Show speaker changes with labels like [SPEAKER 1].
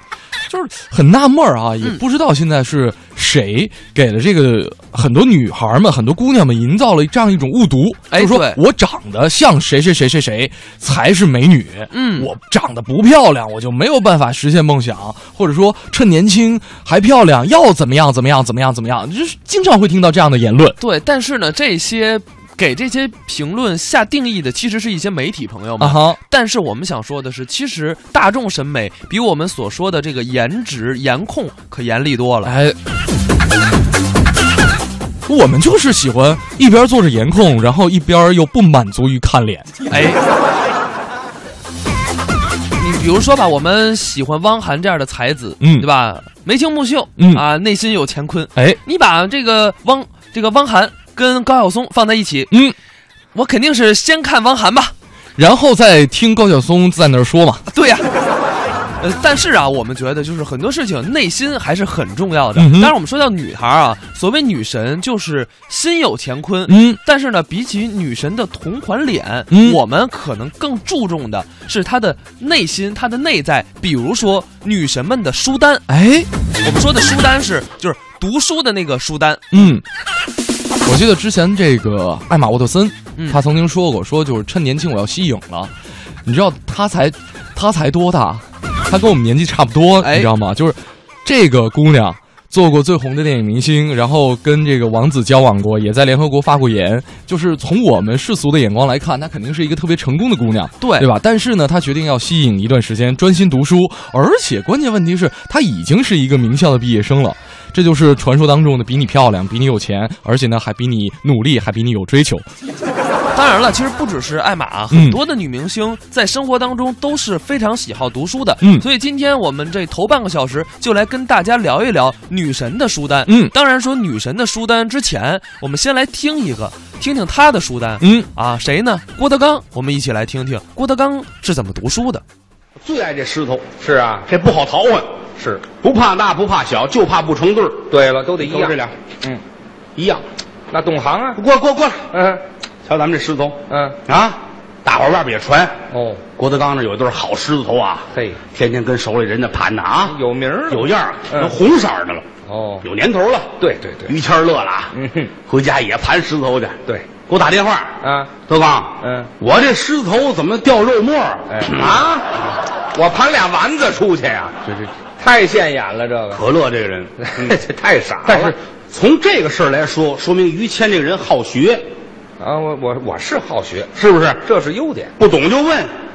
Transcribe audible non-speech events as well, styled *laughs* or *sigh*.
[SPEAKER 1] 就是很纳闷儿啊，也
[SPEAKER 2] 嗯
[SPEAKER 1] 不知道现在是谁给了这个很多女孩儿们、很多姑娘们营造了这样一种误读，
[SPEAKER 2] 哎
[SPEAKER 1] 就是说
[SPEAKER 2] 对
[SPEAKER 1] 我长得像谁谁谁谁谁才是美女，
[SPEAKER 2] 嗯
[SPEAKER 1] 我长得不漂亮，我就没有办法实现梦想，或者说趁年轻还漂亮，要怎么样怎么样怎么样怎么样，就是经常会听到这样的言论
[SPEAKER 2] 对，但是呢，这些给这些评论下定义的，其实是一些媒体朋友们。
[SPEAKER 1] 啊哈，
[SPEAKER 2] 但是我们想说的是，其实大众审美比我们所说的这个颜值、颜控可严厉多了。
[SPEAKER 1] 哎。我们就是喜欢一边做着颜控，然后一边又不满足于看脸。
[SPEAKER 2] 哎，你比如说吧，我们喜欢汪涵这样的才子，
[SPEAKER 1] 嗯
[SPEAKER 2] 对吧？眉清目秀，
[SPEAKER 1] 嗯
[SPEAKER 2] 啊，内心有乾坤。
[SPEAKER 1] 哎，
[SPEAKER 2] 你把这个汪这个汪涵跟高晓松放在一起，
[SPEAKER 1] 嗯，
[SPEAKER 2] 我肯定是先看汪涵吧。
[SPEAKER 1] 然后再听高晓松在那儿说嘛，
[SPEAKER 2] *laughs* 对呀、呃，但是啊，我们觉得就是很多事情内心还是很重要的。
[SPEAKER 1] 嗯哼
[SPEAKER 2] 当然，我们说到女孩啊，所谓女神就是心有乾坤。
[SPEAKER 1] 嗯，
[SPEAKER 2] 但是呢，比起女神的同款脸，
[SPEAKER 1] 嗯
[SPEAKER 2] 我们可能更注重的是她的内心、她的内在。比如说，女神们的书单，
[SPEAKER 1] 哎，
[SPEAKER 2] 我们说的书单是就是读书的那个书单。 *laughs*
[SPEAKER 1] 嗯，我记得之前这个艾玛沃特森，
[SPEAKER 2] 嗯
[SPEAKER 1] 他曾经说过，说就是趁年轻我要吸影了，你知道他才他才多大，他跟我们年纪差不多，
[SPEAKER 2] 哎
[SPEAKER 1] 你知道吗？就是这个姑娘。做过最红的电影明星，然后跟这个王子交往过，也在联合国发过言。就是从我们世俗的眼光来看，她肯定是一个特别成功的姑娘。
[SPEAKER 2] 对
[SPEAKER 1] 对吧？但是呢，他决定要吸引一段时间，专心读书，而且关键问题是，他已经是一个名校的毕业生了。这就是传说当中的比你漂亮、比你有钱，而且呢还比你努力，还比你有追求。
[SPEAKER 2] 当然了，其实不只是艾玛啊，
[SPEAKER 1] 嗯
[SPEAKER 2] 很多的女明星在生活当中都是非常喜好读书的。
[SPEAKER 1] 嗯
[SPEAKER 2] 所以今天我们这头半个小时就来跟大家聊一聊女神的书单。
[SPEAKER 1] 嗯
[SPEAKER 2] 当然说女神的书单之前，我们先来听一个，听听她的书单。
[SPEAKER 1] 嗯，
[SPEAKER 2] 啊，谁呢？郭德纲，我们一起来听听郭德纲是怎么读书的。
[SPEAKER 3] 最爱这石头，
[SPEAKER 4] 是啊，
[SPEAKER 3] 这不好淘换，
[SPEAKER 4] 是。
[SPEAKER 3] 不怕大不怕小，就怕不成对儿。
[SPEAKER 4] 对了，都得一
[SPEAKER 3] 都
[SPEAKER 4] 样。
[SPEAKER 3] 这俩，
[SPEAKER 4] 嗯，
[SPEAKER 3] 一样。
[SPEAKER 4] 那懂行啊。
[SPEAKER 3] 过过过来，
[SPEAKER 4] 嗯
[SPEAKER 3] 瞧咱们这狮子头
[SPEAKER 4] 嗯，
[SPEAKER 3] 啊，大伙儿外边也传。
[SPEAKER 4] 哦，
[SPEAKER 3] 郭德纲那有一对好狮子头啊，
[SPEAKER 4] 嘿，
[SPEAKER 3] 天天跟手里人家盘呢啊，
[SPEAKER 4] 有名儿了
[SPEAKER 3] 有样儿，
[SPEAKER 4] 嗯
[SPEAKER 3] 都红色儿的了，
[SPEAKER 4] 哦，
[SPEAKER 3] 有年头了。
[SPEAKER 4] 对对对
[SPEAKER 3] 于谦儿乐了啊，
[SPEAKER 4] 嗯哼
[SPEAKER 3] 回家也盘狮子头去。
[SPEAKER 4] 对，
[SPEAKER 3] 给我打电话
[SPEAKER 4] 啊，
[SPEAKER 3] 德纲，
[SPEAKER 4] 嗯，
[SPEAKER 3] 我这狮子头怎么掉肉沫儿？
[SPEAKER 4] 哎
[SPEAKER 3] 啊，我盘俩丸子出去啊呀、
[SPEAKER 4] 这这太现眼了，这个，
[SPEAKER 3] 可乐这个 *laughs* 人
[SPEAKER 4] 这太傻了
[SPEAKER 3] 但是从这个事儿来说，说明于谦这个人好学，
[SPEAKER 4] 啊，我我我是好学，
[SPEAKER 3] 是不是？
[SPEAKER 4] 这是优点，
[SPEAKER 3] 不懂就问。